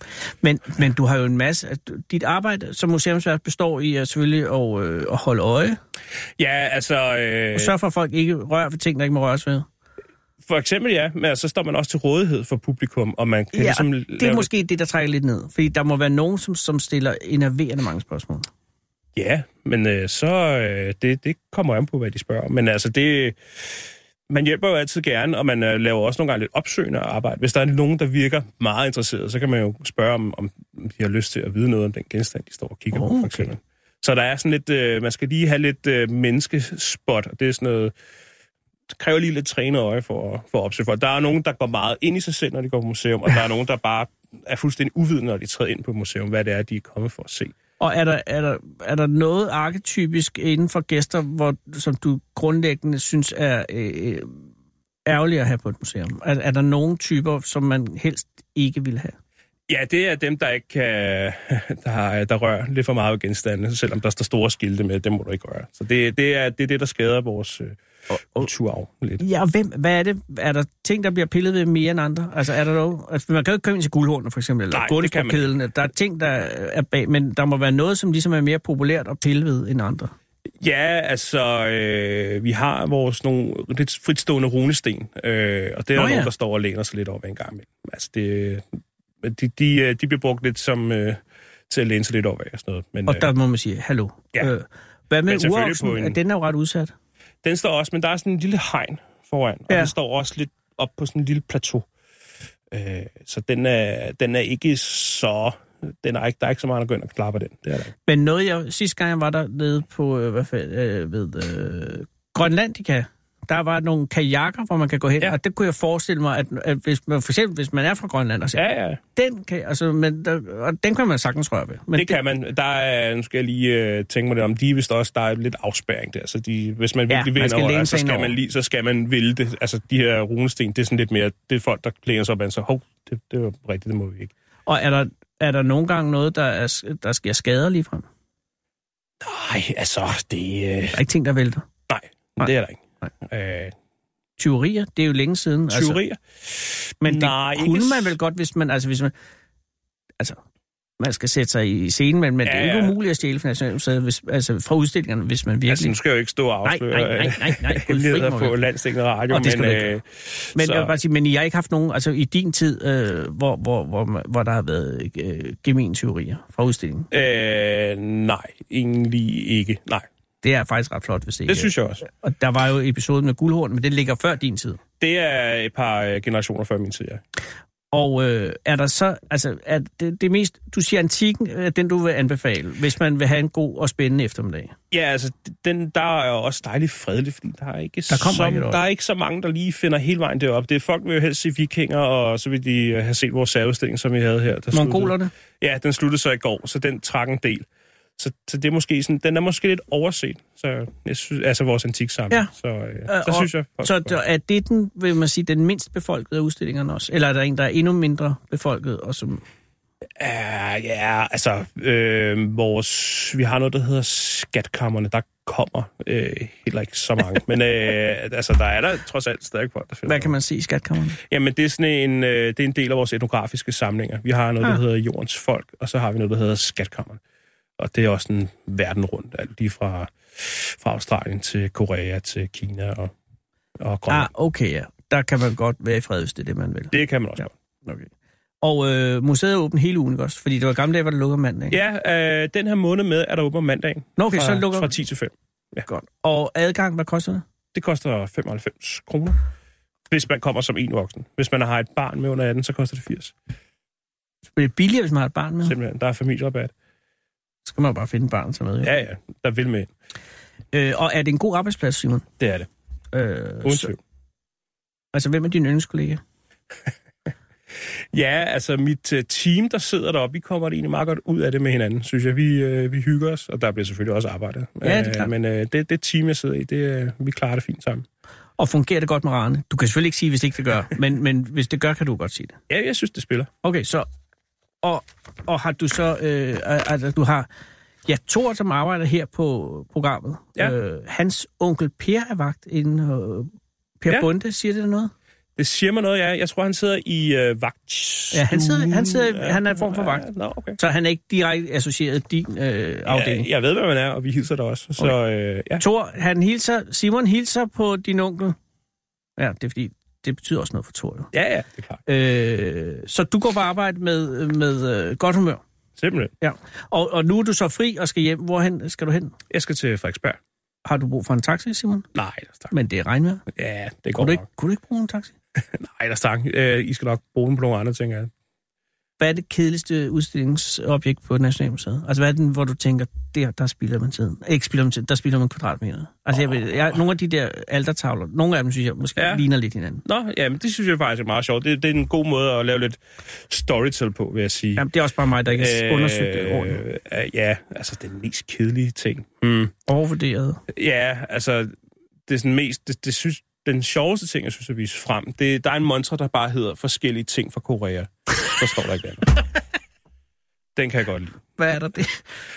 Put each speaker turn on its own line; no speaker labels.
Men, men du har jo en masse... At dit arbejde som museumsvært består i at selvfølgelig at, øh, at holde øje,
Ja, altså... Øh,
og sørge for, at folk ikke rører ved ting, der ikke må røres ved.
for eksempel ja, men altså, så står man også til rådighed for publikum, og man kan
Ja,
ligesom...
det er måske det, der trækker lidt ned. Fordi der må være nogen, som, som stiller enerverende mange spørgsmål.
Ja, men øh, så... Øh, det, det kommer an på, hvad de spørger om. Men altså, det... Man hjælper jo altid gerne, og man øh, laver også nogle gange lidt opsøgende arbejde. Hvis der er nogen, der virker meget interesseret, så kan man jo spørge om, om de har lyst til at vide noget om den genstand, de står og kigger okay. på,
Okay.
for eksempel. Så der er sådan lidt... Øh, man skal lige have lidt øh, menneskespot, og det er sådan noget... Det kræver lige lidt trænet øje for, at- for at opsøge folk. Der er nogen, der går meget ind i sig selv, når de går på museum, og der er nogen, der bare er fuldstændig uvidende, når de træder ind på et museum, hvad det er, de er kommet for at se.
Og er der, er, der, er der noget arketypisk inden for gæster, hvor, som du grundlæggende synes er øh, ærgerligt at have på et museum? Er, er der nogen typer, som man helst ikke vil have?
Ja, det er dem, der ikke kan, der, der rører lidt for meget ved genstande, selvom der står store skilte med, dem må du ikke røre. Så det, det, er, det er det, der skader vores øh, kulturarv lidt.
Ja, og hvem, hvad er det? Er der ting, der bliver pillet ved mere end andre? Altså, er der noget? Altså, man kan jo ikke købe ind til guldhornet, for eksempel, eller
Nej, det kan man ikke.
Gundestrup-kedlen. Der er ting, der er bag, men der må være noget, som ligesom er mere populært at pille ved end andre.
Ja, altså, øh, vi har vores nogle lidt fritstående runesten, øh, og det er
Nå
der
ja.
nogen, der står og læner sig lidt op ad en gang imellem. Altså, det, men de, de, øh, de bliver brugt lidt som, øh, til at læne sig lidt op af og sådan noget. Men,
Og
øh,
der må man sige, hallo.
Ja.
Øh, hvad
Men
med
selvfølgelig
uroksen?
på en-
En... Den er jo ret udsat.
Den står også, men der er sådan en lille hegn foran, og
Ja.
ja. den står også lidt op på sådan en lille plateau. Øh, så den er, den er ikke så... Den er ikke, der er ikke så meget, der går ind og klapper den. Det er der ikke.
Men noget, jeg sidste gang jeg var der nede på øh, hvad fald, øh, ved, øh, Grønlandica, der var nogle kajakker, hvor man kan gå hen,
Ja.
ja. og det kunne jeg forestille mig, at, at hvis man, for eksempel hvis man er fra Grønland, og siger, ja.
Ja, ja,
den, kan, altså, men, der, og den kan man sagtens røre ved. Men
det, det kan man. Der er, nu skal jeg lige øh, tænke mig det om, de er vist også, der er lidt afspæring der, så de, hvis man
Ja,
virkelig
man
vil
skal
ind over,
læne
det,
sig
så
ind
skal
over.
man lige, så skal man ville det. Altså, de her runesten, det er sådan lidt mere, det er folk, der læner sig op ad, en, så hov, det, det er jo rigtigt, det må vi ikke.
Og er der, er der nogle gange noget, der, er, der sker skader ligefrem? Der
Nej, altså, det... Øh,
er ikke ting, der vælter.
nej,
Nej.
nej, Altså, det er der ikke. Øh,
Tyverier, det er jo længe siden. Altså,
tyverier?
men det
Nej, ikke
kunne
s-
man vel godt, hvis man... Altså, hvis man, altså, man skal sætte sig i scenen, men, men ja,
Ja,
det er jo ikke
ja.
umuligt at stjæle fra Nationalmuseet, hvis, altså, fra udstillingerne, hvis man
Altså,
virkelig...
nu skal jeg jo ikke stå
Nej,
og
nej,
afsløre
nej, nej, nej, nej, gud, fri
hemmeligheder
mig
på
vel.
landstækkende radio,
Og det skal
men,
du ikke.
øh,
Men
så-
jeg vil bare sige, men I har ikke haft nogen, altså i din tid, øh, hvor, hvor, hvor, hvor der har været øh, gemen teorier fra udstillingen.
øh, nej, egentlig ikke. Nej,
Det er faktisk ret flot, hvis det,
det synes jeg også.
Og der var jo episoden med guldhorn, men det ligger før din tid.
Det er et par øh, generationer før min tid, ja.
Og øh, er der så, altså er det, det mest, du siger antikken, er den du vil anbefale, hvis man vil have en god og spændende eftermiddag.
Ja, altså, den, der er jo også dejligt fredelig, fordi der er ikke,
Der kommer
så,
ikke et øje.
der er ikke så mange, der lige finder hele vejen derop. Det er folk, vil jo helst se vikinger, og så vil de øh, have set vores særudstilling, som vi havde her. Der sluttede-
Mongolerne?
Ja, den sluttede så i går, så den trak en del. Så, så det er måske sådan, den er måske lidt overset, så jeg synes, altså vores antiksamling.
Ja.
Så, øh,
Øh,
så
og-
synes jeg... folk
Så
skal-
der- er det den, vil man sige, den mindst befolkede af udstillingerne også? Eller er der en, der er endnu mindre befolket? Og som,
Ja, ja altså, øh, vores, vi har noget, der hedder skatkammerne. Der kommer øh, heller ikke så mange. Men øh, altså, der er der trods alt stadig folk, der finder
hvad kan man se i skatkammeren?
noget. Jamen, det er, sådan en, øh, det er en del af vores etnografiske samlinger. Vi har noget, der
Ah.
hedder Jordens Folk, og så har vi noget, der hedder Skatkammerne. Og det er også en verden rundt, alt lige fra, fra Australien til Korea til Kina og, og Grønland.
Ah, okay, ja. Der kan man godt være i fred, hvis det er det, man vil.
Det kan man også
Ja.
ja.
Okay. Og øh, museet er åbent hele ugen, ikke også? Fordi det var i gamle dage, hvor det lukkede mandag. ikke?
Ja, øh, den her måned med er der åben om mandagen.
Nå, okay,
fra,
så lukker-
Fra 10 til 5.
Godt. Og adgang, hvad koster det?
Det koster 95 kroner, hvis man kommer som en voksen. Hvis man har et barn med under 18, så koster det 80.
Det er billigere, hvis man har et barn med.
Simpelthen, der er familierabat.
Så skal man jo bare finde barn som med. Ja.
Ja, ja, der vil med.
Øh, og er det en god arbejdsplads, Simon?
Det er det.
Øh,
Uden
så,
tvivl.
altså, hvem er dine yndlingskollegaer?
Ja, altså mit øh, team, der sidder deroppe, vi kommer egentlig meget godt ud af det med hinanden, synes jeg. Vi, øh, vi hygger os, og der bliver selvfølgelig også arbejdet.
Ja, det er
Øh,
klart.
Men øh, det, det team, jeg sidder i, det, øh, vi klarer det fint sammen.
Og fungerer det godt med Rane? Du kan selvfølgelig ikke sige, hvis det ikke det gør, men, men hvis det gør, kan du godt sige det.
Ja, jeg synes, det spiller.
Okay, så... Og, og har du så... Øh, altså, du har... Ja, Thor, som arbejder her på programmet.
Ja.
Øh, hans onkel Per er vagt inden... Øh, per ja.
Ja.
Bunde, siger det noget?
Det siger mig noget, ja. Jeg tror, han sidder i øh, vagt.
Ja, han sidder- han sidder- han er en form for vagt.
Ja, nå, okay.
Så han er ikke direkte associeret din øh, afdeling.
Ja, jeg ved, hvad man er, og vi hilser dig også. Så okay. øh, ja.
Thor, han hilser, Simon hilser på din onkel. Ja, det er fordi, det betyder også noget for Thor, jo.
ja, ja, det er klart.
Øh, så du går på arbejde med, med øh, godt humør.
Simpelthen.
Ja. Og, og nu er du så fri og skal hjem. Hvorhen skal du hen?
Jeg skal til Frederiksberg.
Har du brug for en taxi, Simon?
Nej, der stak.
Men det er regnvejr.
Ja, det går
Kunne du,
nok.
ikke, kunne du ikke bruge en taxi?
Nej, der stak. Øh, I skal nok bruge den på nogle andre ting. Ja.
Hvad er det kedeligste udstillingsobjekt på Nationalmuseet? Altså, hvad er den, hvor du tænker, der, der spilder man tiden? Ikke spilder man tiden, der spilder man kvadratmeter. Altså, jeg, ved, jeg, nogle af de der altertavler, nogle af dem, synes jeg, måske ja.
Ja.
ligner lidt hinanden.
Nå, jamen, det synes jeg faktisk er meget sjovt. Det, det er en god måde at lave lidt storytell på, vil jeg sige.
Jamen, det er også bare mig, der ikke har øh, undersøgt det ordentligt.
øh, Ja, altså den mest kedelige ting. Mm.
Overvurderet.
Ja, altså det er sådan mest, det, det synes, den sjoveste ting, jeg synes at vise frem, det, der er en mantra, der bare hedder forskellige ting fra Korea. Der står der ikke andet. Den kan jeg godt lide.
Hvad er der det?